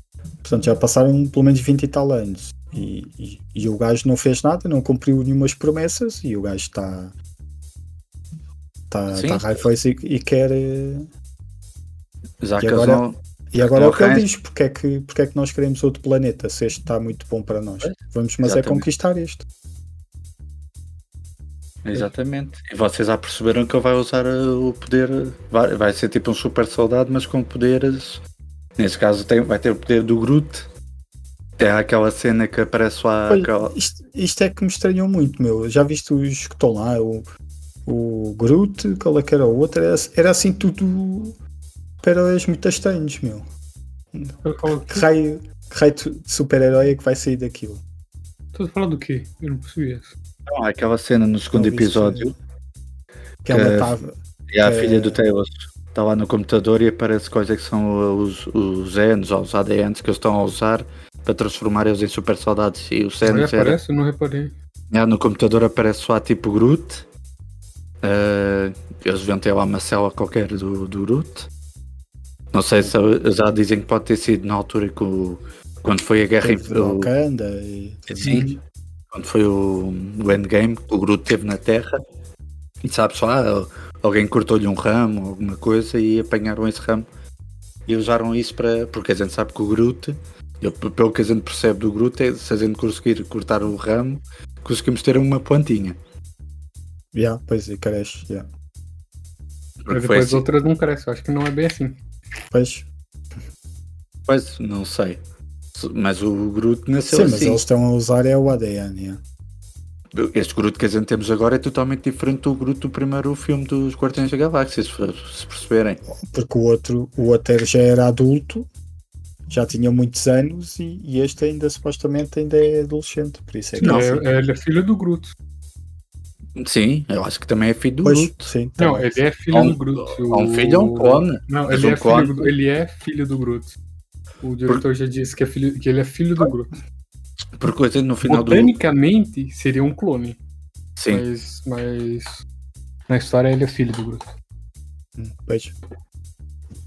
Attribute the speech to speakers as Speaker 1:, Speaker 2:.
Speaker 1: Portanto, já passaram pelo menos 20 e tal anos. E, e- e o gajo não fez nada, não cumpriu nenhumas promessas e o gajo está. Está
Speaker 2: Sim.
Speaker 1: tá raivoso e, e quer. eh,
Speaker 2: Já
Speaker 1: E
Speaker 2: que eles
Speaker 1: agora-
Speaker 2: não.
Speaker 1: E agora é o que ele
Speaker 2: Ok.
Speaker 1: diz, porque é que, porque é que nós queremos outro planeta, se este está muito bom para nós.
Speaker 2: Pois,
Speaker 1: Vamos, mas
Speaker 2: exatamente.
Speaker 1: é conquistar este.
Speaker 2: Exatamente. E vocês já perceberam que ele vai usar uh, o poder. uh, Vai, vai ser tipo um super soldado, mas com poderes. Nesse caso tem, vai ter o poder do Groot. Tem aquela cena que aparece lá.
Speaker 1: Olha,
Speaker 2: Ah, aquela-
Speaker 1: Isto, isto é que me estranhou muito, meu. Já viste os que estão lá, o, o Groot, qual é que era o outro? Era, era assim tudo para muito estranhos, meu.
Speaker 3: Eu falo,
Speaker 1: Que raio, que raio de de super-herói é que vai sair daquilo?
Speaker 3: tu fala do quê? Eu não percebi essa.
Speaker 2: Não, há aquela cena no segundo
Speaker 1: Não vi isso é-
Speaker 2: episódio
Speaker 1: Que é ela
Speaker 2: Que-
Speaker 1: estava.
Speaker 2: e a
Speaker 1: que-
Speaker 2: filha do Taylor está lá no computador e aparece coisas que são eh, os, os Ns ou os ADNs que eles estão a usar para transformar eles em super soldados. E os
Speaker 3: Mas
Speaker 2: Ns era
Speaker 3: aparece? Eu não reparei.
Speaker 2: Ah, no computador aparece só tipo Groot. Ah, eles deviam ter lá uma célula qualquer do, do Groot. Não sei se já dizem que pode ter sido na altura que o- quando foi a guerra
Speaker 1: teve
Speaker 2: em- o-
Speaker 1: Wakanda e.
Speaker 2: é Sim. quando foi o, o Endgame, que o Groot teve na Terra. E sabes lá, al- alguém cortou-lhe um ramo, alguma coisa, e apanharam esse ramo. E usaram isso para. Porque a gente sabe que o Groot, eu- p- pelo que a gente percebe do Groot, é se a gente conseguir cortar o ramo, conseguimos ter uma plantinha.
Speaker 1: Yeah, pois é, cresce. Yeah.
Speaker 2: Porque
Speaker 3: Mas
Speaker 2: foi
Speaker 3: depois
Speaker 2: assim.
Speaker 3: outras não crescem. Eu acho que não é bem assim.
Speaker 1: Pois.
Speaker 2: Pois, não sei. Se- Mas o Groot nasceu
Speaker 1: Sim, mas
Speaker 2: assim.
Speaker 1: eles estão a usar é o ADN. Yeah.
Speaker 2: Este Groot que a gente temos agora é totalmente diferente do Groot do primeiro filme dos Guardiões da Galáxia, se, for- se perceberem.
Speaker 1: Porque o outro, o outro já era adulto, já tinha muitos anos e, e este ainda supostamente ainda é adolescente. Por isso é que
Speaker 3: Não,
Speaker 2: Não.
Speaker 3: é, ele é filho do Groot.
Speaker 2: Sim, eu acho que também é filho do
Speaker 1: Pois,
Speaker 2: Groot.
Speaker 1: sim, tá
Speaker 3: Não,
Speaker 1: bem.
Speaker 3: ele é filho
Speaker 2: Há um-
Speaker 3: do Groot.
Speaker 2: Há um filho é um clone.
Speaker 3: Não,
Speaker 2: Mas
Speaker 3: ele,
Speaker 2: um
Speaker 3: é
Speaker 2: clone.
Speaker 3: filho do, ele é filho do Groot. O diretor já disse que, é filho, que ele é filho do Groot.
Speaker 2: Porque a gente no final do.
Speaker 3: Botanicamente, seria um clone.
Speaker 2: Sim,
Speaker 3: Mas, mas na história ele é filho do Groot.
Speaker 1: Hum, pois.